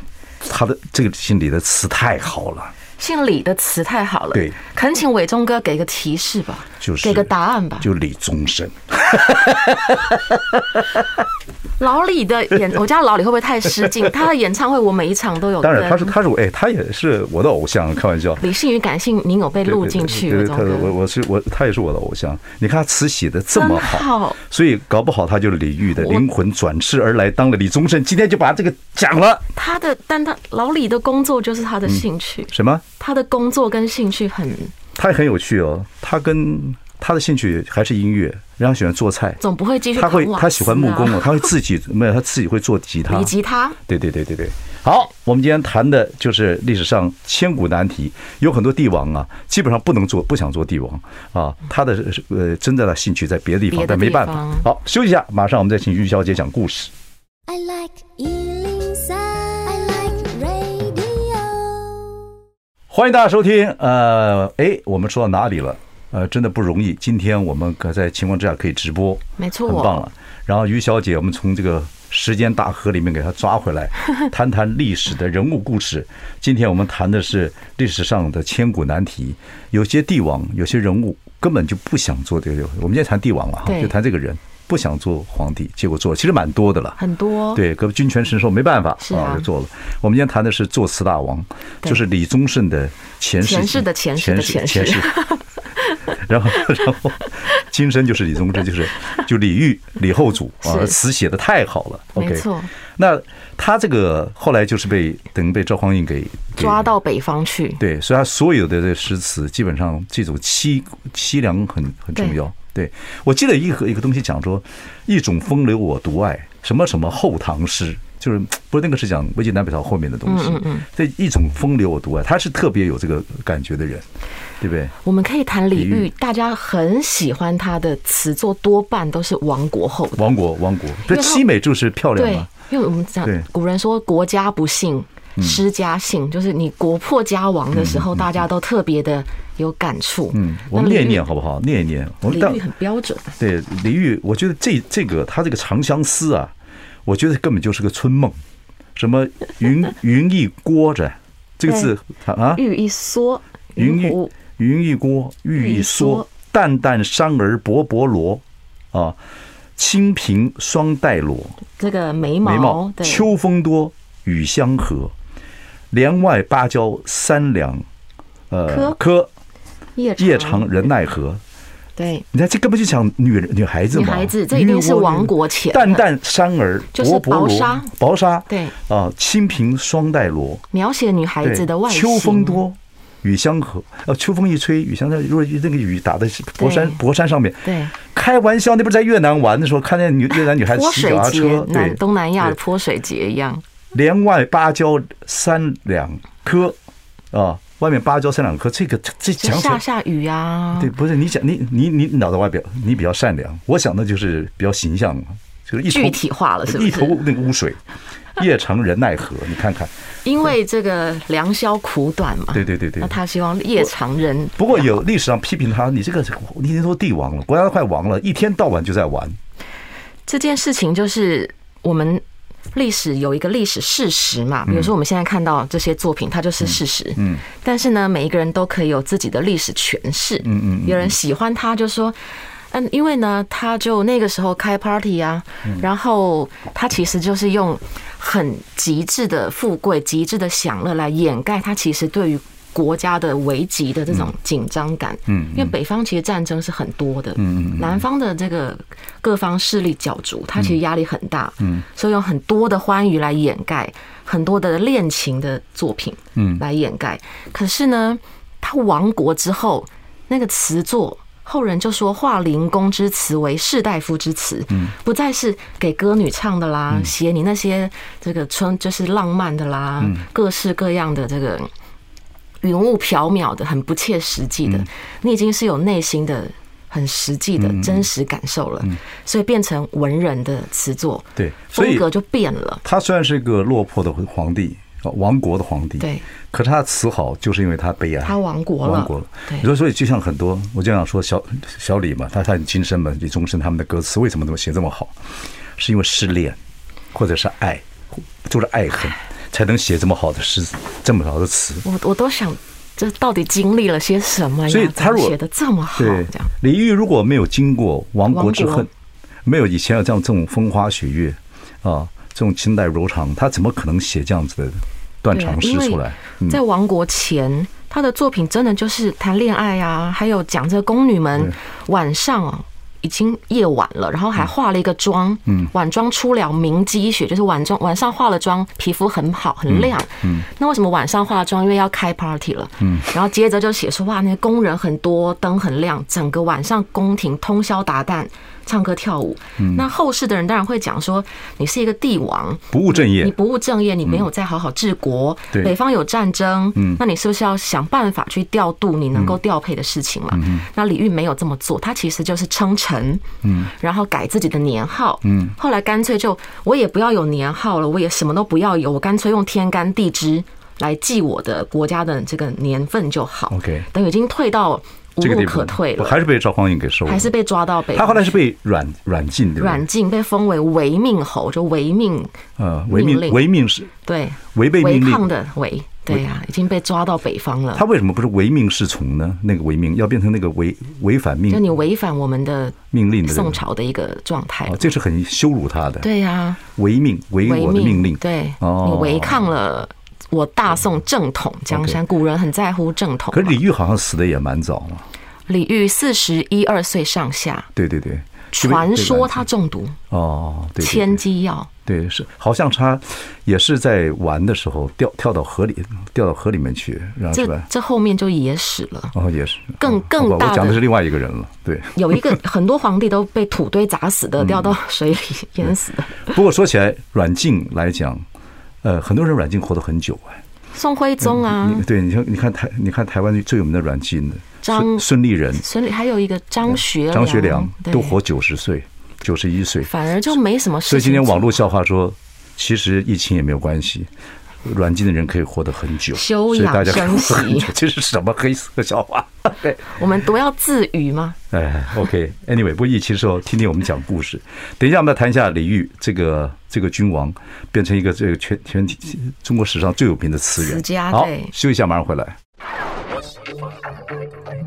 他的这个姓李的词太好了，姓李的词太好了。对，恳请伟忠哥给个提示吧，就是给个答案吧。就李宗盛。老李的 演，我家老李会不会太失敬？他的演唱会我每一场都有跟。当然，他是他是我哎，他也是我的偶像，开玩笑。理性与感性，您有被对录对进对去，对伟对忠他我哥。我是我，他也是我的偶像。你看他词写的呃这么真好所以搞不好他就是李煜的我灵魂转世而来，当了李宗盛。今天就把这个讲了，他的，但他老李的工作就是他的兴趣，什么？他的工作跟兴趣很他也很有趣哦，他跟他的兴趣还是音乐，然后喜欢做菜。总不会继续他弹会瓦斯啊。他喜欢木工哦，他会自己没有他自己会做吉他，以及他对对对对对。好，我们今天谈的就是历史上千古难题，有很多帝王啊，基本上不能做，不想做帝王啊，他的呃真正的兴趣在别的地方别，的但没地办法方。好，休息一下，马上我们再请于小姐讲故事。 I like Ealing Sound. I like radio. 欢迎大家收听。呃，哎，我们说到哪里了？呃，真的不容易。今天我们可在情况之下可以直播，没错很棒了。然后于小姐，我们从这个时间大河里面给她抓回 来，谈谈历史的人物故事。今天我们谈的是历史上的千古难题，有些帝王，有些人物根本就不想做这个。我们今天谈帝王了哈，对就谈这个人不想做皇帝，结果做了，其实蛮多的了。很多。对，可君权神授没办法是啊就做了。我们今天谈的是作词大王，对就是李宗盛的前世前世的前世的前前世世， 然后 然后今生就是李宗盛，就是就李煜、李后主啊，是词写的太好了。没 OK，错那他这个后来就是被等于被赵匡胤给给抓到北方去。对，所以他所有的这诗词，基本上这种凄凄凉很很重要。对我记得一个一个东西讲说，一种风流我独爱，什么什么后唐诗，就是不是那个是讲魏晋南北朝后面的东西。嗯嗯这一种风流我独爱，他是特别有这个感觉的人，对不对？我们可以谈李李煜，大家很喜欢他的词作，多半都是亡国后的。亡国亡国，这因为他凄美就是漂亮对嘛。，因为我们讲对嗯古人说国家不幸，诗家幸，就是你国破家亡的时候，大家都特别的有感触。嗯，我那们李念一煜念好不好？念一念。我们李当煜很标准，啊对李煜，我觉得这这个他这个《长相思》啊，我觉得根本就是个春梦，什么云云一锅着，这个字啊，玉一缩，云云一湖云一锅，玉玉一一蓑蓑，淡淡山儿薄薄罗，啊，清平双带裸，这个眉眉毛毛，对，秋风多，雨相和，帘外芭蕉三两，呃，柯夜夜长人奈何。对，你看，这根本就讲女人、女孩子嘛，女孩子这一定是亡国前淡淡山儿，就是薄薄薄罗纱，薄纱，对啊，清平双带罗，描写女孩对子的外形。秋风多，雨相和，呃，秋风一吹，雨相和。如果那个雨打在博山对博山上面，对，开玩笑，那不是在越南玩的时候，看见女越南女孩子泼骑脚水踏节车，，对南，东南亚的对泼水节一样。帘外芭蕉三两颗，啊，外面芭蕉三两颗，这个这这就讲起下来。下雨啊，对，不是你想你你你脑袋外表你比较善良，我想的就是比较形象嘛，就是一头具体化了是不一头是？那个污水，夜长人奈何？你看看，因为这个良宵苦短嘛。对对对对那。他希望夜长人，不过有历史上批评他，你这个你已经说帝王了，国家都快亡了，一天到晚就在玩。这件事情就是我们历史有一个历史事实嘛，比如说我们现在看到这些作品，它就是事实。嗯，但是呢，每一个人都可以有自己的历史诠释。嗯嗯嗯有人喜欢它，就说。嗯，因为呢，他就那个时候开 party 啊，嗯然后他其实就是用很极致的富贵、极致的享乐来掩盖他其实对于国家的危急的这种紧张感。嗯因为北方其实战争是很多的，嗯嗯南方的这个各方势力角逐，他其实压力很大，嗯，所以用很多的欢愉来掩盖，很多的恋情的作品，嗯来掩盖。可是呢，他亡国之后，那个词作。后人就说“化灵公之词为士大夫之词”，嗯不再是给歌女唱的啦，写你那些这个春就是浪漫的啦，嗯各式各样的这个云雾缥缈的、很不切实际嗯的，你已经是有内心的、很实际的真实感受了，所以变成文人的词作，嗯对所以风格就变了。他虽然是个落魄的皇帝，呃亡国的皇帝，对，可是他词好，就是因为他悲哀，他亡国了亡国了。对你说，所以就像很多，我就想说小小李嘛，他他很金生嘛，李宗盛他们的歌词为什么这么写这么好，是因为失恋，或者是爱，就是爱恨，才能写这么好的诗，这么好的词。我我都想，这到底经历了些什么呀？所以他怎么如果写的这么好，对这样，李煜如果没有经过亡国之亡恨国，没有以前有这样这种风花雪月啊，这种清代柔肠，他怎么可能写这样子的断对啊肠诗因为出来？在亡国前，他的作品真的就是谈恋爱啊，还有讲这个宫女们晚上哦。已经夜晚了，然后还化了一个妆，嗯，晚妆初了明积雪，就是晚妆晚上化了妆，皮肤很好很亮，嗯，那为什么晚上化妆？因为要开 party 了，嗯，然后接着就写说哇，那工人很多，灯很亮，整个晚上宫廷通宵达旦，唱歌跳舞，嗯，那后世的人当然会讲说你是一个帝王，不务正业嗯你不务正业，你没有再好好治国。对嗯北方有战争，那你是不是要想办法去调度你能够调配的事情嗯嘛？那李煜没有这么做，他其实就是称臣，嗯然后改自己的年号，后来干脆就我也不要有年号了，我也什么都不要有，我干脆用天干地支来记我的国家的这个年份就好。 OK 等于已经退到无这个路地步可退了，还是被赵匡胤给收了。还是被抓到北他。后来是被软软禁，对不对？软禁被封为违命侯，就违命呃，违命命令违命是对，违背违命抗令。的违，对呀、已经被抓到北方了他。为什么不是唯命是从呢？那个违命要变成那个违违反就你命违反我们的命令的人宋朝的一个状态啊，，这是很羞辱他的。对呀、违命违违我的命令。对，哦你违抗了我大宋正统江山，古人很在乎正统可嘛。是李煜好像死的也蛮早嘛。李煜四十一二岁上下，对对对，就被传说他被中毒软禁哦，对，对对千机药，对是，好像他也是在玩的时候掉跳到河里，掉到河里面去，然后这是吧？这后面就野史了。哦，也是更哦更好吧大我讲的的是另外一个人了，对。有一个很多皇帝都被土堆砸死嗯的，掉到水里淹死的。不过说起来，软禁来讲，呃，很多人软禁活得很久哎。宋徽宗啊，嗯你对，你看，你看台，你看台湾最有名的软禁的张孙孙立人、孙俪还有一个张学张学良对都活九十岁、九十一岁，反而就没什么事情。所以今天网络笑话说，其实疫情也没有关系。软禁的人可以活得很久，休所以养大家可以活生得很息久这是什么黑色笑话？对，我们都要自娱吗？哎，OK，Anyway，、不过疫情的时候听听我们讲故事。等一下，我们来谈一下李煜这个这个君王，变成一个这个全全体中国史上最有名的词人。词家好对，休息一下，马上回来。